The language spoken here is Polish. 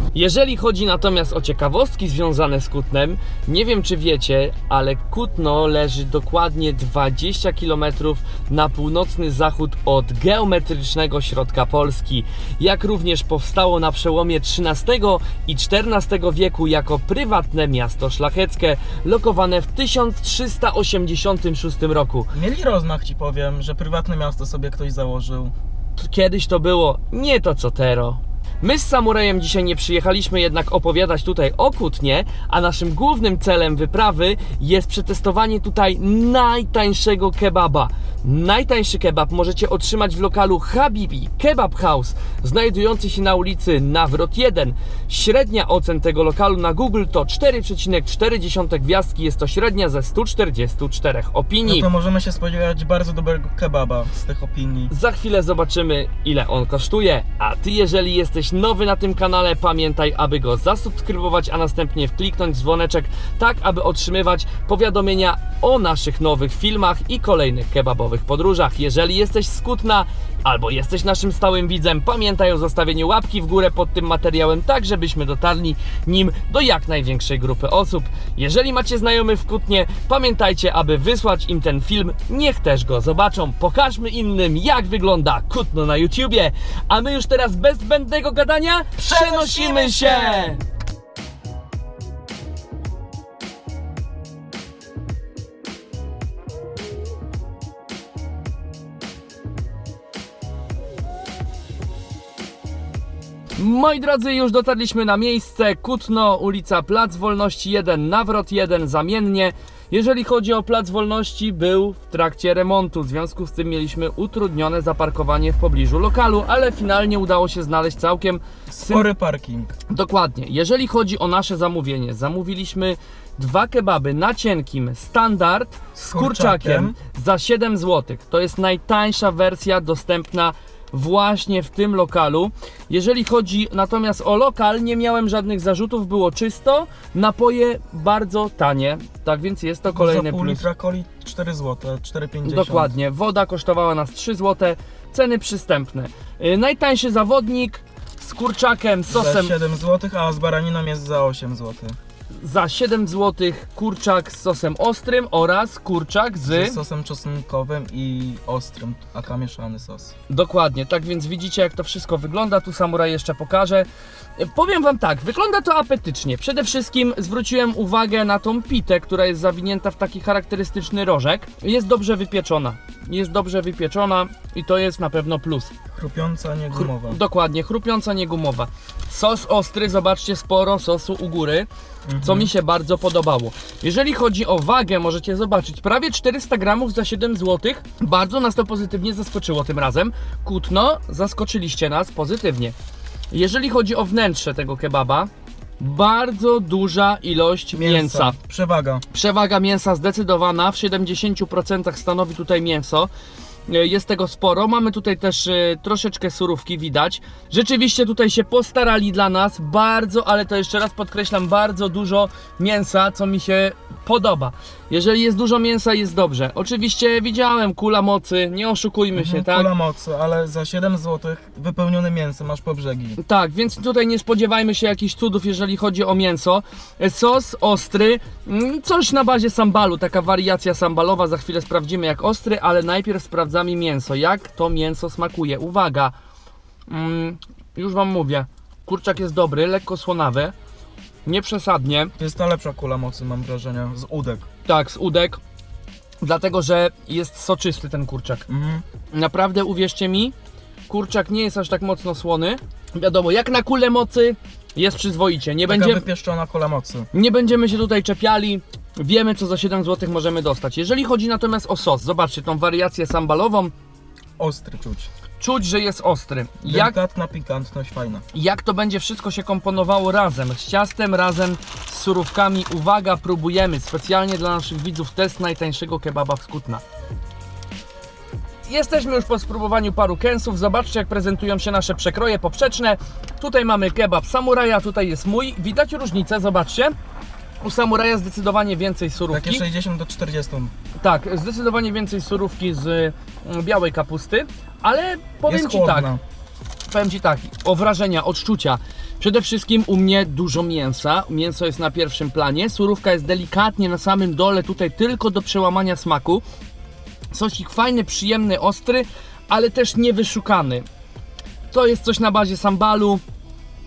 Jeżeli chodzi natomiast o ciekawostki związane z Kutnem, nie wiem czy wiecie, ale Kutno leży dokładnie 20 km na północny zachód od geometrycznego środka Polski, jak również powstało na przełomie XIII i XIV wieku jako prywatne miasto szlacheckie, lokowane w 1386 roku. Mieli rozmach ci powiem, że prywatne miasto sobie ktoś założył. Kiedyś to było nie to co tero. My z Samurajem dzisiaj nie przyjechaliśmy jednak opowiadać tutaj o Kutnie, a naszym głównym celem wyprawy jest przetestowanie tutaj najtańszego kebaba. Najtańszy kebab możecie otrzymać w lokalu Habibi Kebab House, znajdujący się na ulicy Nawrot 1. Średnia ocen tego lokalu na Google to 4,4 gwiazdki, jest to średnia ze 144 No opinii. to możemy się spodziewać bardzo dobrego kebaba z tych opinii. Za chwilę zobaczymy, ile on kosztuje. A ty, jeżeli jesteś nowy na tym kanale, pamiętaj, aby go zasubskrybować, a następnie kliknąć dzwoneczek, tak aby otrzymywać powiadomienia o naszych nowych filmach i kolejnych kebabowych podróżach. Jeżeli jesteś z Kutna albo jesteś naszym stałym widzem, pamiętaj o zostawieniu łapki w górę pod tym materiałem, tak żebyśmy dotarli nim do jak największej grupy osób. Jeżeli macie znajomych w Kutnie, pamiętajcie, aby wysłać im ten film, niech też go zobaczą. Pokażmy innym, jak wygląda Kutno na YouTubie. A my już teraz bez zbędnego gadania przenosimy się! Moi drodzy, już dotarliśmy na miejsce. Kutno, ulica Plac Wolności 1, Nawrot 1, zamiennie. Jeżeli chodzi o Plac Wolności, był w trakcie remontu, w związku z tym mieliśmy utrudnione zaparkowanie w pobliżu lokalu, ale finalnie udało się znaleźć całkiem Spory parking. Dokładnie. Jeżeli chodzi o nasze zamówienie, zamówiliśmy dwa kebaby na cienkim, standard z kurczakiem kurczakiem. za 7 zł. To jest najtańsza wersja dostępna właśnie w tym lokalu. Jeżeli chodzi natomiast o lokal, nie miałem żadnych zarzutów, było czysto, napoje bardzo tanie, tak więc jest to kolejny Za pół plus. litra coli 4 zł, 4,50. Dokładnie, woda kosztowała nas 3 zł, ceny przystępne. Yy, najtańszy zawodnik z kurczakiem, Za sosem 7 zł, a z baraniną jest za 8 zł. Za 7 zł kurczak z sosem ostrym oraz kurczak Z z... sosem czosnkowym i ostrym, aka mieszany sos. Dokładnie, tak więc widzicie jak to wszystko wygląda, tu samuraj jeszcze pokaże. Powiem wam tak, wygląda to apetycznie. Przede wszystkim zwróciłem uwagę na tą pitę, która jest zawinięta w taki charakterystyczny rożek. Jest dobrze wypieczona. Jest dobrze wypieczona i to jest na pewno plus. Chrupiąca, nie Chru- gumowa. Dokładnie, chrupiąca, nie gumowa. Sos ostry, zobaczcie, sporo sosu u góry, co mi się bardzo podobało. Jeżeli chodzi o wagę, możecie zobaczyć, prawie 400 gramów za 7 zł. Bardzo nas to pozytywnie zaskoczyło tym razem. Kutno, zaskoczyliście nas pozytywnie. Jeżeli chodzi o wnętrze tego kebaba, bardzo duża ilość mięsa. Przewaga. Przewaga mięsa zdecydowana, w 70% stanowi tutaj mięso. E, Jest tego sporo. Mamy tutaj też e, troszeczkę surówki, widać. Rzeczywiście tutaj się postarali dla nas bardzo, ale to jeszcze raz podkreślam, bardzo dużo mięsa, co mi się podoba. Jeżeli jest dużo mięsa, jest dobrze. Oczywiście widziałem kula mocy, nie oszukujmy się, tak? Kula mocy, ale za 7 zł wypełnione mięsem masz po brzegi. Tak, więc tutaj nie spodziewajmy się jakichś cudów, jeżeli chodzi o mięso. E, Sos ostry, mm, coś na bazie sambalu, taka wariacja sambalowa, za chwilę sprawdzimy jak ostry, ale najpierw sprawdzamy mięso, jak to mięso smakuje. Uwaga, mm, już wam mówię, kurczak jest dobry, lekko słonawy, nie przesadnie, To jest ta lepsza kula mocy, mam wrażenie, z udek. tak, z udek, dlatego że jest soczysty ten kurczak. Mhm. Naprawdę uwierzcie mi, kurczak nie jest aż tak mocno słony, Wiadomo, jak na kulę mocy jest przyzwoicie. Nie, Taka będzie, wypieszczona kola mocy. nie będziemy się tutaj czepiali. Wiemy, co za 7 zł możemy dostać. Jeżeli chodzi natomiast o sos, zobaczcie tą wariację sambalową. Ostry czuć. Czuć, że jest ostry. Jak, Delikatna pikantność, fajna. jak to będzie wszystko się komponowało razem z ciastem, razem z surówkami. Uwaga, próbujemy. Specjalnie dla naszych widzów test najtańszego kebaba w Skutna. Jesteśmy już po spróbowaniu paru kęsów. Zobaczcie, jak prezentują się nasze przekroje poprzeczne. Tutaj mamy kebab samuraja, tutaj jest mój. Widać różnicę, zobaczcie. U samuraja zdecydowanie więcej surówki. Takie 60 do 40. Tak, zdecydowanie więcej surówki z mm, białej kapusty, ale powiem Jest Ci chłodna. tak, powiem Ci tak, o wrażenia, odczucia. Przede wszystkim u mnie dużo mięsa, mięso jest na pierwszym planie, surówka jest delikatnie na samym dole, tutaj tylko do przełamania smaku. Sosik fajny, przyjemny, ostry, ale też niewyszukany. To jest coś na bazie sambalu,